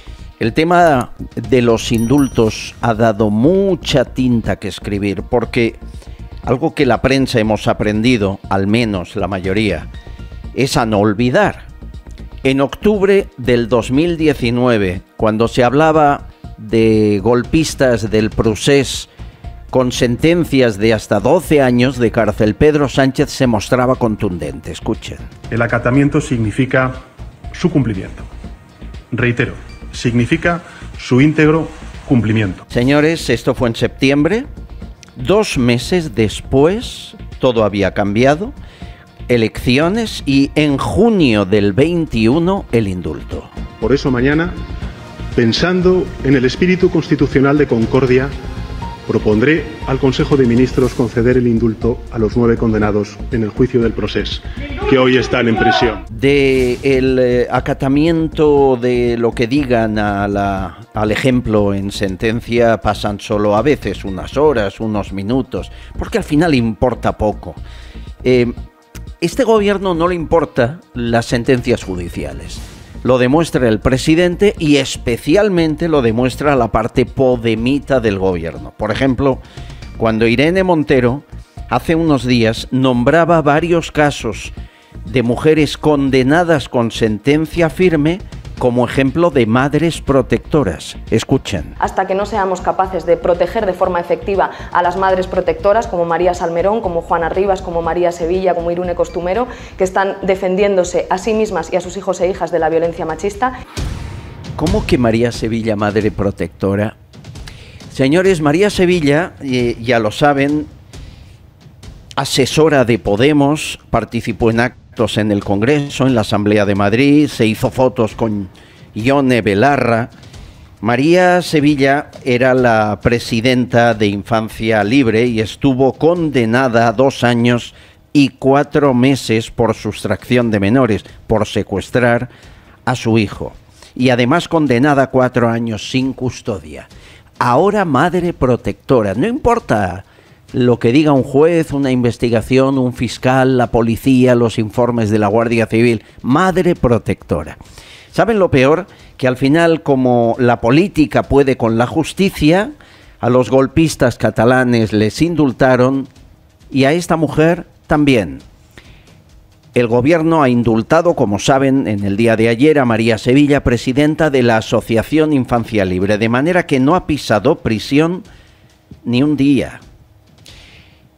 El tema de los indultos ha dado mucha tinta que escribir porque algo que la prensa hemos aprendido, al menos la mayoría, es a no olvidar. En octubre del 2019, cuando se hablaba de golpistas del procés con sentencias de hasta 12 años de cárcel, Pedro Sánchez se mostraba contundente. Escuchen. El acatamiento significa su cumplimiento. Reitero, significa su íntegro cumplimiento. Señores, esto fue en septiembre. Dos meses después, todo había cambiado. Elecciones y en junio del 21 el indulto. Por eso mañana Pensando en el espíritu constitucional de concordia, propondré al Consejo de Ministros conceder el indulto a los nueve condenados en el juicio del proceso, que hoy están en prisión. De el eh, acatamiento de lo que digan al ejemplo en sentencia pasan solo a veces unas horas, unos minutos, porque al final importa poco. Eh, este gobierno no le importa las sentencias judiciales lo demuestra el presidente y especialmente lo demuestra la parte podemita del gobierno. Por ejemplo, cuando Irene Montero hace unos días nombraba varios casos de mujeres condenadas con sentencia firme como ejemplo de madres protectoras. Escuchen. Hasta que no seamos capaces de proteger de forma efectiva a las madres protectoras como María Salmerón, como Juana Rivas, como María Sevilla, como Irune Costumero, que están defendiéndose a sí mismas y a sus hijos e hijas de la violencia machista. ¿Cómo que María Sevilla, madre protectora? Señores, María Sevilla, ya lo saben, asesora de Podemos, participó en actos en el Congreso, en la Asamblea de Madrid, se hizo fotos con Ione Belarra. María Sevilla era la presidenta de Infancia Libre y estuvo condenada dos años y cuatro meses por sustracción de menores, por secuestrar a su hijo. Y además condenada cuatro años sin custodia. Ahora madre protectora. No importa lo que diga un juez, una investigación, un fiscal, la policía, los informes de la Guardia Civil, madre protectora. ¿Saben lo peor? Que al final, como la política puede con la justicia, a los golpistas catalanes les indultaron y a esta mujer también. El gobierno ha indultado, como saben, en el día de ayer a María Sevilla, presidenta de la Asociación Infancia Libre, de manera que no ha pisado prisión ni un día.